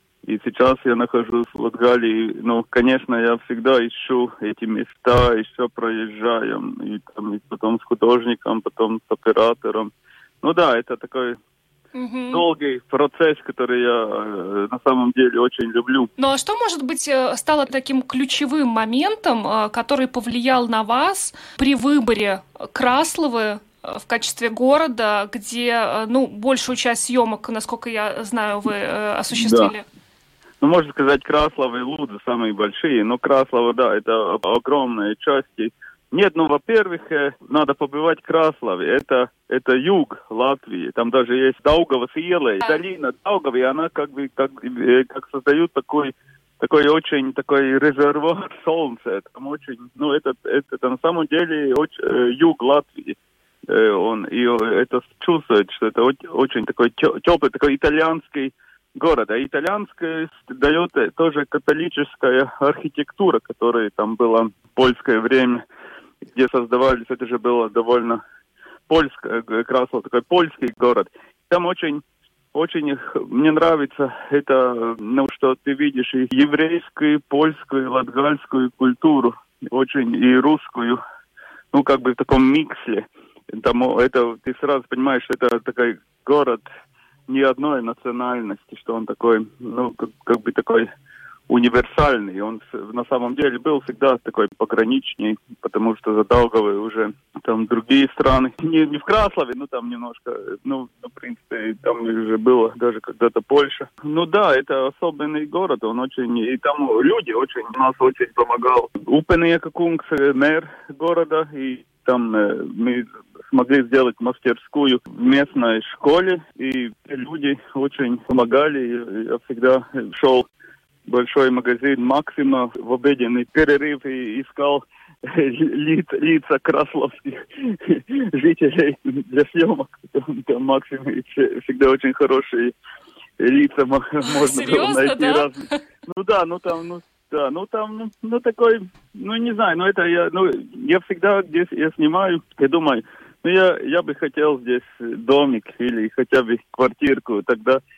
И сейчас я нахожусь в Латгалии. Ну, конечно, я всегда ищу эти места, еще проезжаем. И, там, и потом с художником, потом с оператором. Ну да, это такой угу. долгий процесс, который я э, на самом деле очень люблю. Ну а что, может быть, э, стало таким ключевым моментом, э, который повлиял на вас при выборе Красловы в качестве города, где, ну, большую часть съемок, насколько я знаю, вы осуществили? Да. Ну, можно сказать, Краслова и Лудза самые большие, но Краслова, да, это огромные части нет, ну, во-первых, э, надо побывать в Краслове. Это, это юг Латвии. Там даже есть Даугавас Иела. Долина Даугавы, она как бы как, э, как создают такой такой очень такой резервуар солнца. Там очень, ну, это, это, на самом деле очень, э, юг Латвии. Он, и это чувствует, что это очень такой теплый, такой итальянский город. А итальянская дает тоже католическая архитектура, которая там была в польское время где создавались, это же было довольно польское, раз вот такой польский город. Там очень очень мне нравится это, ну, что ты видишь и еврейскую, польскую, латгальскую культуру, очень и русскую, ну, как бы в таком миксе. Там, это, ты сразу понимаешь, что это такой город ни одной национальности, что он такой, ну, как, как бы такой универсальный. Он на самом деле был всегда такой пограничный, потому что за Даугавой уже там другие страны. Не, не в Краслове, но там немножко, ну, в принципе, там уже было даже когда-то Польша. Ну да, это особенный город, он очень, и там люди очень, нас очень помогал. Упенея Кунгс, мэр города, и там э, мы смогли сделать мастерскую в местной школе, и люди очень помогали. Я всегда шел большой магазин «Максима» в обеденный перерыв и искал лиц, лица красловских жителей для съемок. Там, там «Максим» всегда очень хорошие лица можно Серьезно, было найти да? Ну да, ну там, ну да, ну там, ну, ну такой, ну не знаю, ну это я, ну я всегда здесь я снимаю, я думаю, ну я, я бы хотел здесь домик или хотя бы квартирку, тогда